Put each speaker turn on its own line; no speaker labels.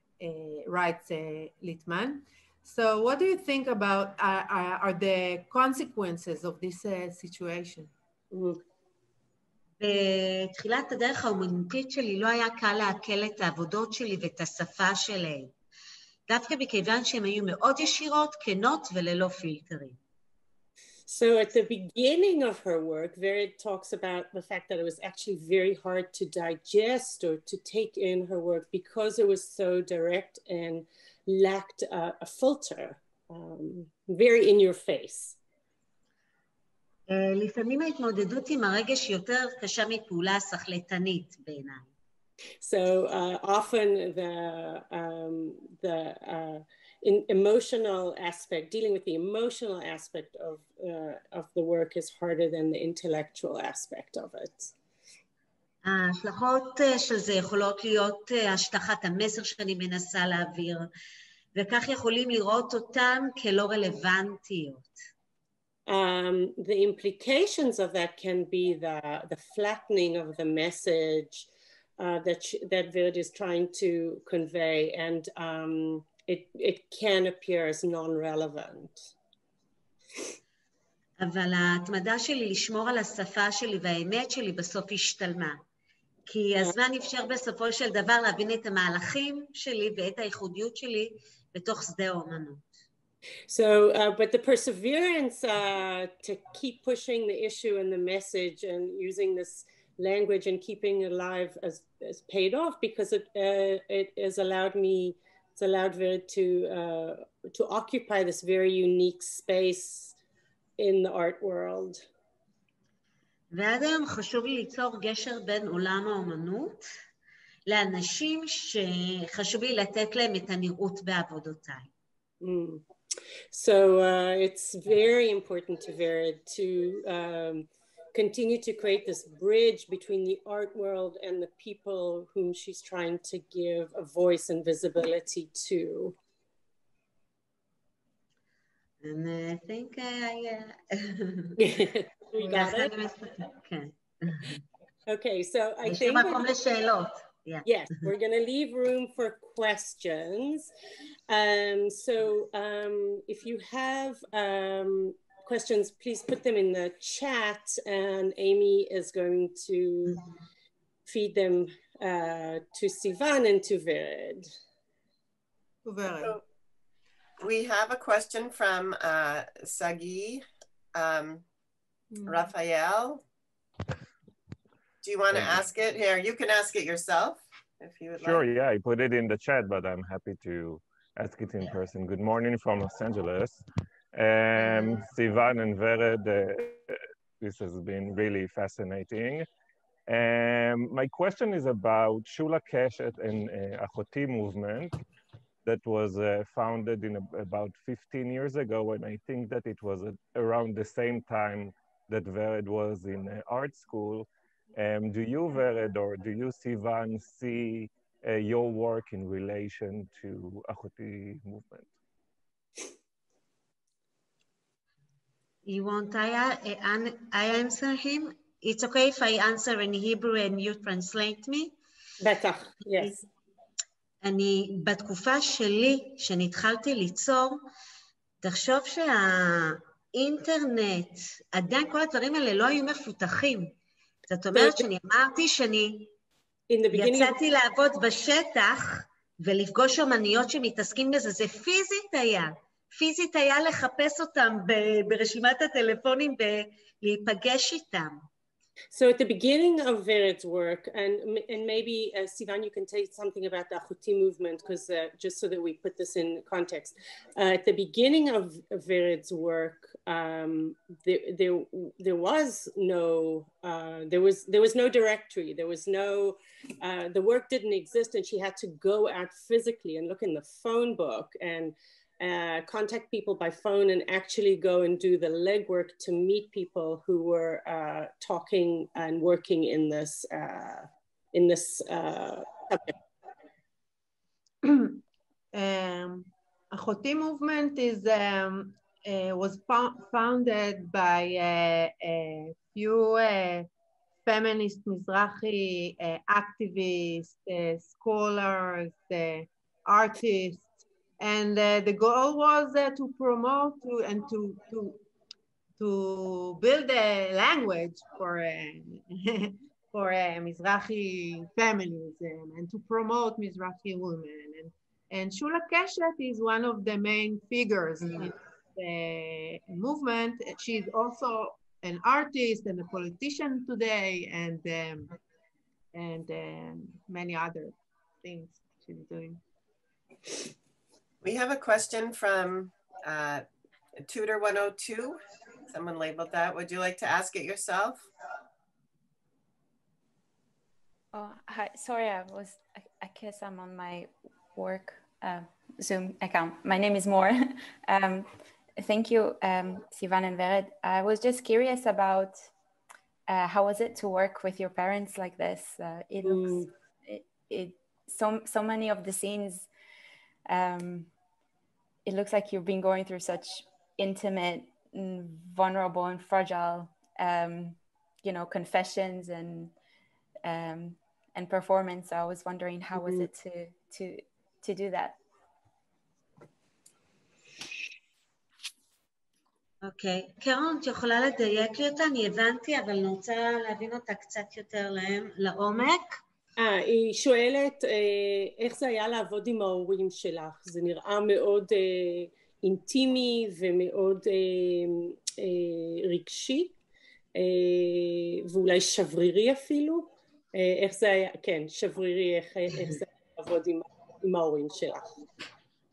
uh, writes uh, Littman. So what do you think about uh, uh, are the consequences of this uh, situation? Mm.
בתחילת הדרך האומנותית שלי לא היה קל לעכל את העבודות שלי ואת השפה שלהן, דווקא מכיוון שהן היו מאוד ישירות, כנות וללא פילטרים.
So at the beginning of her work, Vered talks about the fact that it was actually very hard to digest or to take in her work because it was so direct and lacked a, a filter, um, very in your face. So uh, often the, um, the uh, emotional aspect, dealing with the emotional aspect of, uh, of the work is harder than the intellectual aspect of it.
ההשלכות אה, של זה יכולות להיות אה, השטחת המסר שאני מנסה להעביר, וכך יכולים לראות אותן כלא רלוונטיות.
Um, the implications of that can be the the flattening of the message uh, that sh- that Verd is trying to convey, and um, it it can appear as non-relevant.
אבל ההתמדה שלי לשמור על השפה שלי והאמת שלי בסוף השתלמה. כי הזמן אפשר בסופו של דבר להבין את המהלכים שלי ואת הייחודיות שלי בתוך שדה האומנות.
So, uh, but the perseverance uh, to keep pushing the issue and the message and using this language and keeping it alive has, has paid off because it, uh, it has allowed me, it's allowed me to, uh, to occupy this very unique space in the art world.
ועד היום חשוב לי ליצור גשר בין עולם האומנות לאנשים שחשוב לי לתת להם את הנראות בעבודותיי.
Mm. So uh, it's very important to Vera to um, continue to create this bridge between the art world and the people whom she's trying to give a voice and visibility to.
And I think I. Uh,
we got it.
Okay.
Okay, so I think.
Yeah.
Yes, we're going to leave room for questions. Um, so um, if you have um, questions, please put them in the chat and Amy is going to feed them uh, to Sivan and to Vered.
So we have a question from uh, Sagi um. Raphael. Do you want to ask it here? You can ask it yourself if you would like.
sure,
like.
yeah, I put it in the chat, but I'm happy to ask it in person. Good morning from Los Angeles. Um, Sivan and Vered, uh, this has been really fascinating. Um, my question is about Shula Keshet and uh, Achoti movement that was uh, founded in a, about 15 years ago, and I think that it was around the same time that Vered was in art school. Um, do you, Vered, or do you, Sivan, see uh, your work in relation to Achoti movement?
You want I, uh, I, I answer him? It's okay if I answer in Hebrew and you translate me?
Better yes.
אני, בתקופה שלי, שנתחלתי ליצור, תחשוב שה... שהאינטרנט, עדיין כל הדברים האלה לא היו מפותחים. זאת אומרת שאני אמרתי שאני יצאתי לעבוד בשטח ולפגוש אומניות שמתעסקים בזה, זה פיזית היה. פיזית היה לחפש אותם ברשימת הטלפונים ולהיפגש איתם.
So at the beginning of Vered's work, and and maybe uh, Sivan, you can tell something about the Achoti movement, because uh, just so that we put this in context, uh, at the beginning of, Vered's work, um, there, there there was no uh, there was there was no directory, there was no uh, the work didn't exist, and she had to go out physically and look in the phone book and uh, contact people by phone and actually go and do the legwork to meet people who were uh, talking and working in this uh, in this uh, subject.
um, Achoti movement is um, uh, was founded by a few feminist Mizrahi activists, scholars, artists and uh, the goal was uh, to promote to, and to, to, to build a language for, uh, for uh, Mizrahi feminism and to promote Mizrahi women. And, and Shula Keshet is one of the main figures in the movement. She's also an artist and a politician today and, um, and um, many other things she's doing.
We have a question from uh, Tutor 102. Someone labeled that. Would you like to ask it yourself?
Oh, hi. Sorry, I was, I, I guess I'm on my work uh, Zoom account. My name is Moore. um, thank you, um, Sivan and Vered. I was just curious about uh, how was it to work with your parents like this? Uh, it looks, mm. it, it, so, so many of the scenes um, it looks like you've been going through such intimate and vulnerable and fragile um, you know confessions and um, and performance so i was wondering how was mm-hmm. it to to to do that
אוקיי, okay. קרן, את יכולה לדייק לי אותה? אני הבנתי, אבל אני רוצה להבין אותה קצת יותר להם, לעומק.
אה, היא שואלת אה, איך זה היה לעבוד עם ההורים שלך, זה נראה מאוד אה, אינטימי ומאוד אה, אה, רגשי, ואולי שברירי אפילו, איך זה היה, כן, שברירי, איך, איך זה היה לעבוד עם, עם ההורים שלך.